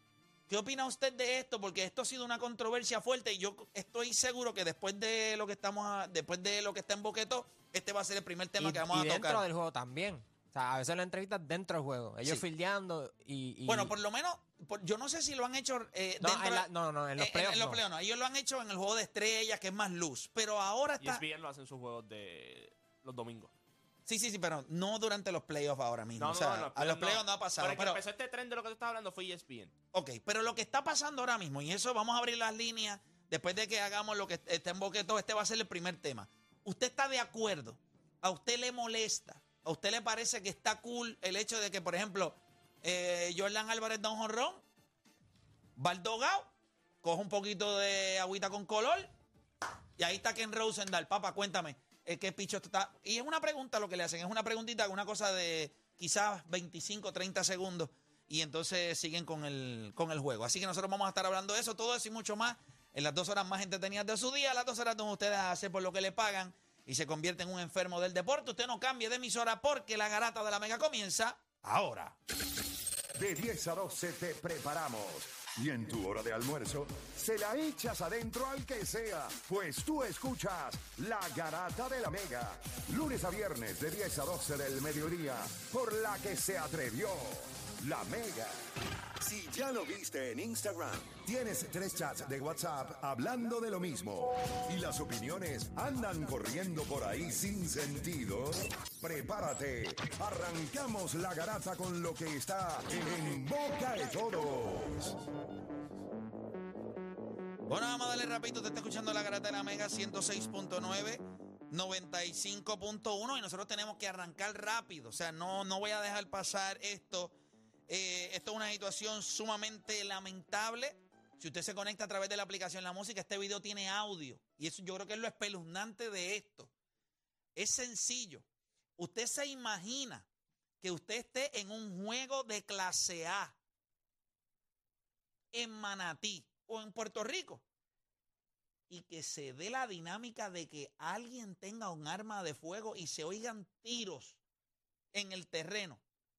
¿Qué opina usted de esto? Porque esto ha sido una controversia fuerte y yo estoy seguro que después de lo que estamos, a- después de lo que está en Boqueto, este va a ser el primer tema y, que vamos y a dentro tocar. del juego también. O sea, a veces la entrevistas dentro del juego. Ellos Sí. fildeando y, y- Bueno, por lo menos, por- yo no sé si lo han hecho eh, no, dentro en la- no, no, en los eh, playoffs. en los playoffs no. Ellos lo han hecho en el juego de estrellas, que es más luz. Pero ahora Y está. ESPN lo hacen sus juegos de los domingos. Sí, sí, sí, pero no durante los playoffs ahora mismo. No, o sea, no, en los a los playoffs no ha pasado. Pero el que Pero, empezó este tren de lo que tú estás hablando fue ESPN. ok, pero lo que está pasando ahora mismo, y eso vamos a abrir las líneas después de que hagamos lo que está en Boqueto, este va a ser el primer tema. ¿Usted está de acuerdo? ¿A usted le molesta? ¿A usted le parece que está cool el hecho de que, por ejemplo, eh, Jordan Álvarez da un jonrón, va al dogao, coge un poquito de agüita con color y ahí está Ken Rosendahl. Papá, cuéntame, eh, ¿qué picho está? Y es una pregunta lo que le hacen, es una preguntita, una cosa de quizás 25, 30 segundos y entonces siguen con el, con el juego. Así que nosotros vamos a estar hablando de eso, todo eso y mucho más en las dos horas más entretenidas de su día, las dos horas donde ustedes hacen por lo que le pagan y se convierte en un enfermo del deporte. Usted no cambie de emisora porque la garata de la mega comienza ahora. De 10 a 12 te preparamos. Y en tu hora de almuerzo, se la echas adentro al que sea, pues tú escuchas La Garata de la Mega. Lunes a viernes de 10 a 12 del mediodía, por la que se atrevió La Mega. Si ya lo viste en Instagram, tienes tres chats de WhatsApp hablando de lo mismo y las opiniones andan corriendo por ahí sin sentido, prepárate. Arrancamos la garata con lo que está en boca de todos. Bueno, vamos a darle rapidito. Usted está escuchando la garata de la Mega 106.9, 95.1 y nosotros tenemos que arrancar rápido. O sea, no, no voy a dejar pasar esto. Eh, esto es una situación sumamente lamentable. Si usted se conecta a través de la aplicación La Música, este video tiene audio. Y eso yo creo que es lo espeluznante de esto. Es sencillo. Usted se imagina que usted esté en un juego de clase A en Manatí o en Puerto Rico y que se dé la dinámica de que alguien tenga un arma de fuego y se oigan tiros en el terreno.